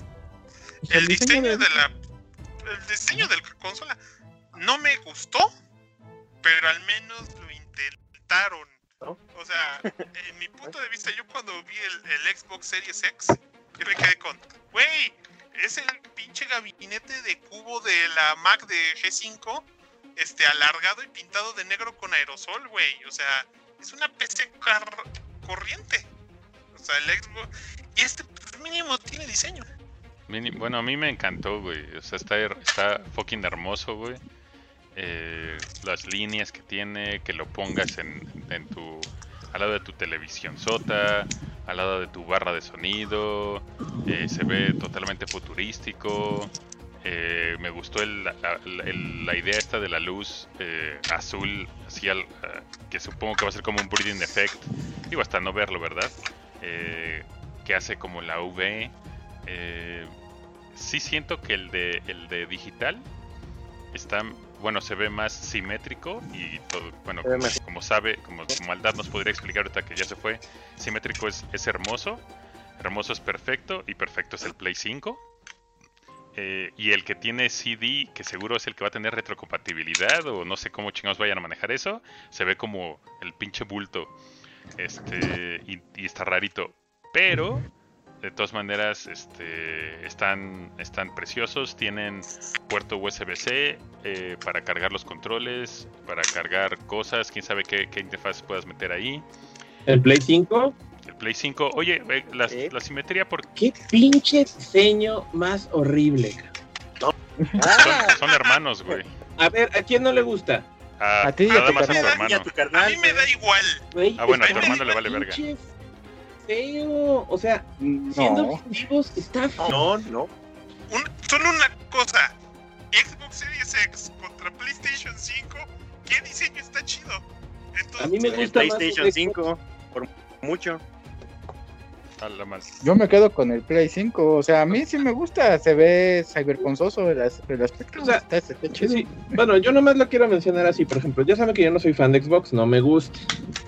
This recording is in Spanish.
El diseño de- la el diseño de la consola no me gustó pero al menos lo intentaron. ¿No? o sea en mi punto de vista yo cuando vi el, el Xbox Series X yo me quedé con güey es el pinche gabinete de cubo de la Mac de G5 este alargado y pintado de negro con aerosol güey. O sea es una PC car- corriente. O sea el Xbox y este pues, mínimo tiene diseño Bueno, a mí me encantó, güey. O sea, está, está fucking hermoso, güey. Eh, las líneas que tiene, que lo pongas en, en tu, al lado de tu televisión sota, al lado de tu barra de sonido. eh, se ve totalmente futurístico. eh, me gustó el- la, la- la idea esta de la luz azul, así al- que supongo que va a ser como un breathing effect. Digo, hasta no verlo, ¿verdad? Que hace como la UV. Eh, sí siento que el de el de digital está bueno se ve más simétrico y todo bueno como, sabe como, como Aldad nos podría explicar ahorita que ya se fue simétrico es, es hermoso hermoso es perfecto y perfecto es el Play 5 Eh, y el que tiene CD que seguro es el que va a tener retrocompatibilidad o no sé cómo chingados vayan a manejar eso se ve como el pinche bulto este y, y está rarito pero De todas maneras, este, están, están preciosos. Tienen puerto USB-C eh, para cargar los controles, para cargar cosas. Quién sabe qué, qué interfaz puedas meter ahí. El Play 5, El Play 5, oye, eh, la, la simetría, por, qué pinche diseño más horrible. son, son hermanos, güey. A ver, ¿a quién no le gusta? A, A ti y a tu a tu a hermano. A mí me da igual. Ah, bueno, a tu hermano le vale verga. Feo, o sea, siendo No. objetivos, está feo. No, no. Un- solo una cosa. Xbox Series X contra PlayStation 5. ¿Qué diseño está chido? Entonces, A mí me El gusta PlayStation el 5, por mucho. A la mal. Yo me quedo con el Play 5, o sea, a mí sí me gusta, se ve cyberponzoso el, as- el aspecto, O sea, está, está chido. Sí, bueno, yo nomás lo quiero mencionar así, por ejemplo, ya saben que yo no soy fan de Xbox, no me gusta,